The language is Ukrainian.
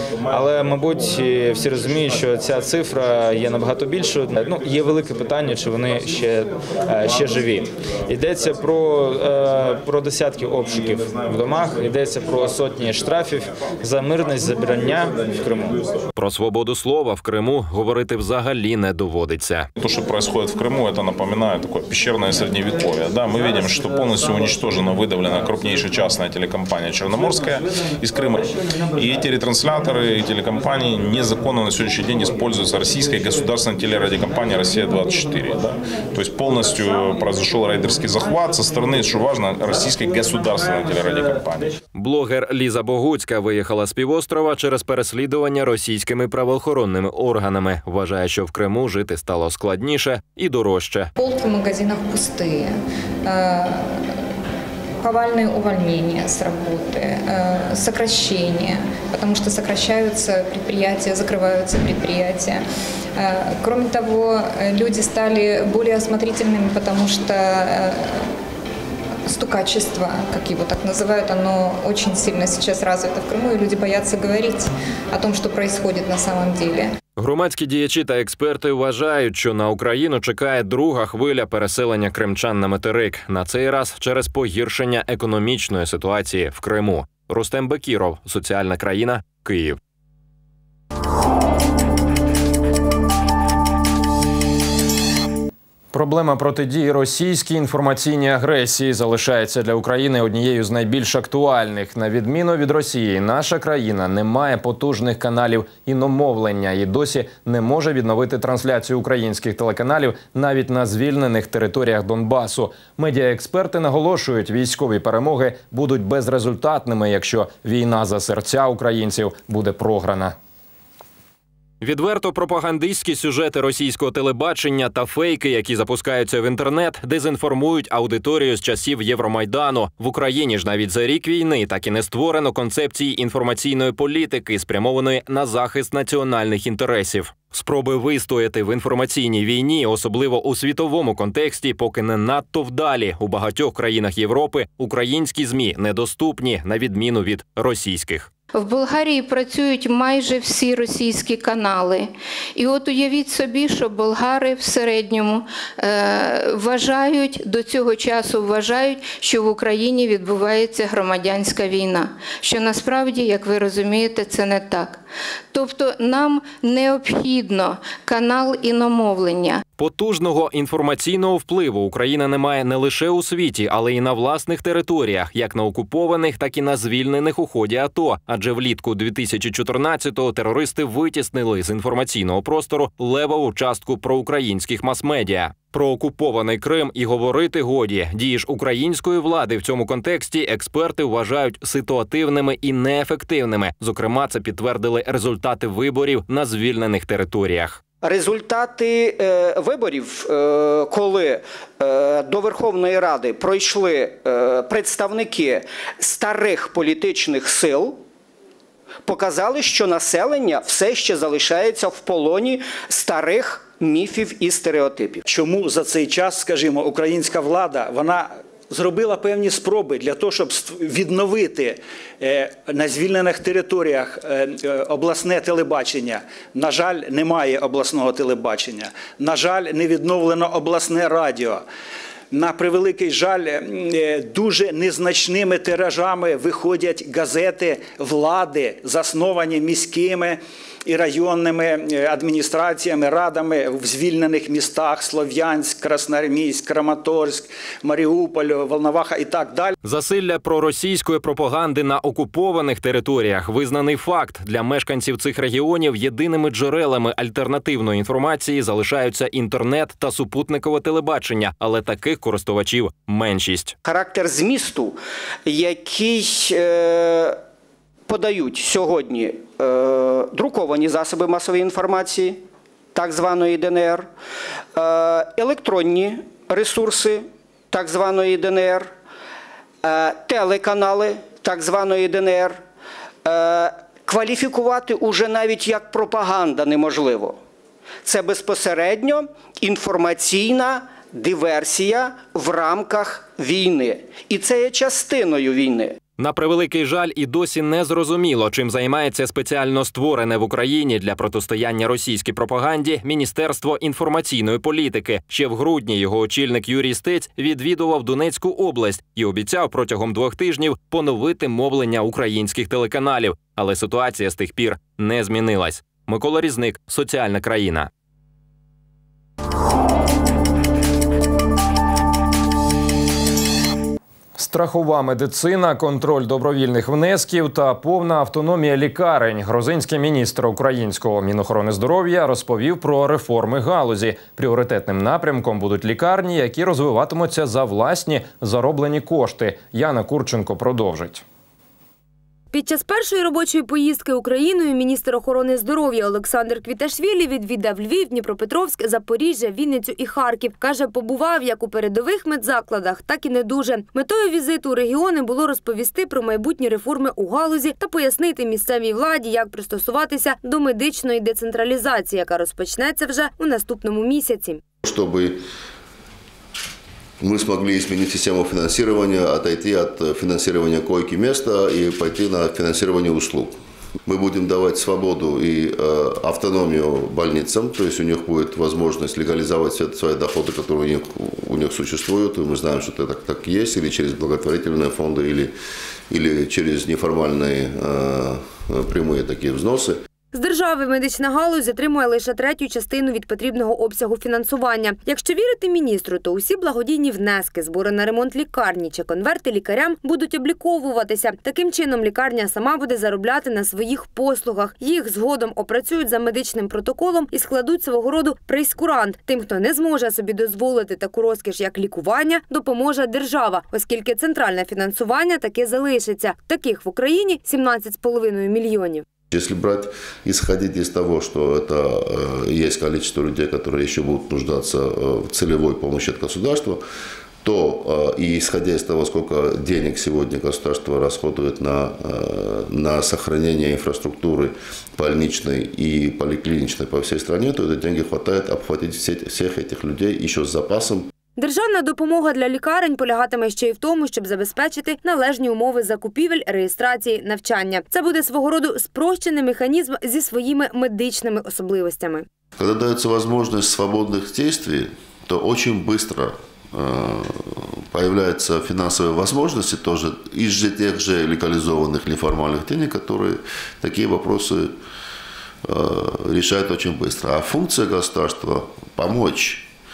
Але, мабуть, всі розуміють, що ця цифра є набагато більшою. Ну є велике питання, чи вони ще, е, Е, ще живі. Йдеться про е, про десятки обшуків в домах, йдеться про сотні штрафів за мирність забирання в Криму. Про свободу слова в Криму говорити взагалі не доводиться. То, що відбувається в Криму, це напоминає таке піщерне середньовіков'я. Да, ми бачимо, що повністю уничтожена, видавлена крупніша частна телекомпанія Чорноморська із Криму. І ці ретранслятори, і телекомпанії незаконно на сьогоднішній день використовуються російською державною телерадіокомпанією Росія 24 Да? Тобто повністю полностью произошел рейдерский захват со стороны, что важно, российской государственной телерадиокомпании. Блогер Ліза Богуцька виїхала з півострова через переслідування російськими правоохоронними органами. Вважає, що в Криму жити стало складніше і дорожче. Полки в магазинах пустые. Повальные увольнения с работы, э, сокращения, потому что сокращаются предприятия, закрываются предприятия. Э, Кроме того, э, люди стали более осмотрительными, потому что стукачество, как его так называют, оно очень сильно сейчас развито в Крыму, и люди боятся говорить о том, что происходит на самом деле. Громадські діячі та експерти вважають, що на Україну чекає друга хвиля переселення кримчан на материк. На цей раз через погіршення економічної ситуації в Криму. Рустем Бекіров, соціальна країна, Київ. Проблема протидії російській інформаційній агресії залишається для України однією з найбільш актуальних. На відміну від Росії, наша країна не має потужних каналів іномовлення і досі не може відновити трансляцію українських телеканалів навіть на звільнених територіях Донбасу. Медіаексперти наголошують, військові перемоги будуть безрезультатними, якщо війна за серця українців буде програна. Відверто пропагандистські сюжети російського телебачення та фейки, які запускаються в інтернет, дезінформують аудиторію з часів Євромайдану. В Україні ж навіть за рік війни так і не створено концепції інформаційної політики, спрямованої на захист національних інтересів. Спроби вистояти в інформаційній війні, особливо у світовому контексті, поки не надто вдалі. У багатьох країнах Європи українські змі недоступні на відміну від російських. В Болгарії працюють майже всі російські канали. І от уявіть собі, що болгари в середньому е, вважають до цього часу вважають, що в Україні відбувається громадянська війна. Що насправді, як ви розумієте, це не так. Тобто нам необхідно канал іномовлення. Потужного інформаційного впливу Україна не має не лише у світі, але й на власних територіях, як на окупованих, так і на звільнених у ході АТО. Адже влітку 2014-го терористи витіснили з інформаційного простору левову частку проукраїнських мас-медіа. Про окупований Крим і говорити годі. Дії ж української влади в цьому контексті експерти вважають ситуативними і неефективними. Зокрема, це підтвердили результати виборів на звільнених територіях. Результати е, виборів, е, коли е, до Верховної Ради пройшли е, представники старих політичних сил, показали, що населення все ще залишається в полоні старих міфів і стереотипів. Чому за цей час, скажімо, українська влада вона зробила певні спроби для того, щоб відновити е, на звільнених територіях е, е, обласне телебачення. На жаль, немає обласного телебачення. На жаль, не відновлено обласне радіо. На превеликий жаль, е, дуже незначними тиражами виходять газети влади, засновані міськими і районними е, адміністраціями, радами в звільнених містах Слов'янськ, Красноармійськ, Краматорськ, Маріуполь, Волноваха і так далі. Засилля проросійської пропаганди на окупованих територіях визнаний факт для мешканців цих регіонів. Єдиними джерелами альтернативної інформації залишаються інтернет та супутникове телебачення, але таких користувачів меншість. Характер змісту, який е, подають сьогодні е, друковані засоби масової інформації, так званої ДНР, е, електронні ресурси так званої ДНР, е, телеканали так званої ДНР. Е, кваліфікувати уже навіть як пропаганда неможливо. Це безпосередньо інформаційна диверсія в рамках війни. І це є частиною війни. На превеликий жаль, і досі не зрозуміло, чим займається спеціально створене в Україні для протистояння російській пропаганді Міністерство інформаційної політики. Ще в грудні його очільник Юрій Стець відвідував Донецьку область і обіцяв протягом двох тижнів поновити мовлення українських телеканалів. Але ситуація з тих пір не змінилась. Микола Різник, соціальна країна. Страхова медицина, контроль добровільних внесків та повна автономія лікарень. Грузинський міністр українського мінохорони здоров'я розповів про реформи галузі. Пріоритетним напрямком будуть лікарні, які розвиватимуться за власні зароблені кошти. Яна Курченко продовжить. Під час першої робочої поїздки Україною міністр охорони здоров'я Олександр Квіташвілі відвідав Львів, Дніпропетровськ, Запоріжжя, Вінницю і Харків. Каже, побував як у передових медзакладах, так і не дуже. Метою візиту у регіони було розповісти про майбутні реформи у галузі та пояснити місцевій владі, як пристосуватися до медичної децентралізації, яка розпочнеться вже у наступному місяці. чтобы мы смогли изменить систему финансирования, отойти от финансирования койки места и пойти на финансирование услуг. Мы будем давать свободу и э, автономию больницам, то есть у них будет возможность легализовать все свои доходы, которые у них, у них существуют, и мы знаем, что это так, так есть, или через благотворительные фонды, или, или через неформальные э, прямые такие взносы. З держави медична галузь отримує лише третю частину від потрібного обсягу фінансування. Якщо вірити міністру, то усі благодійні внески, збори на ремонт лікарні чи конверти лікарям будуть обліковуватися. Таким чином, лікарня сама буде заробляти на своїх послугах. Їх згодом опрацюють за медичним протоколом і складуть свого роду прейскурант. Тим, хто не зможе собі дозволити таку розкіш, як лікування, допоможе держава, оскільки центральне фінансування таки залишиться. Таких в Україні 17,5 мільйонів. Если брать, исходить из того, что это э, есть количество людей, которые еще будут нуждаться э, в целевой помощи от государства, то э, и исходя из того, сколько денег сегодня государство расходует на, э, на сохранение инфраструктуры больничной и поликлиничной по всей стране, то этой деньги хватает обхватить все, всех этих людей еще с запасом Державна допомога для лікарень полягатиме ще й в тому, щоб забезпечити належні умови закупівель, реєстрації, навчання. Це буде свого роду спрощений механізм зі своїми медичними особливостями. Коли дається можливість свободних дій, то дуже швидко е, появляются финансовые возможности тоже из же тех же локализованных неформальных клиник, которые такие вопросы е, решают очень швидко. А функция государства – помочь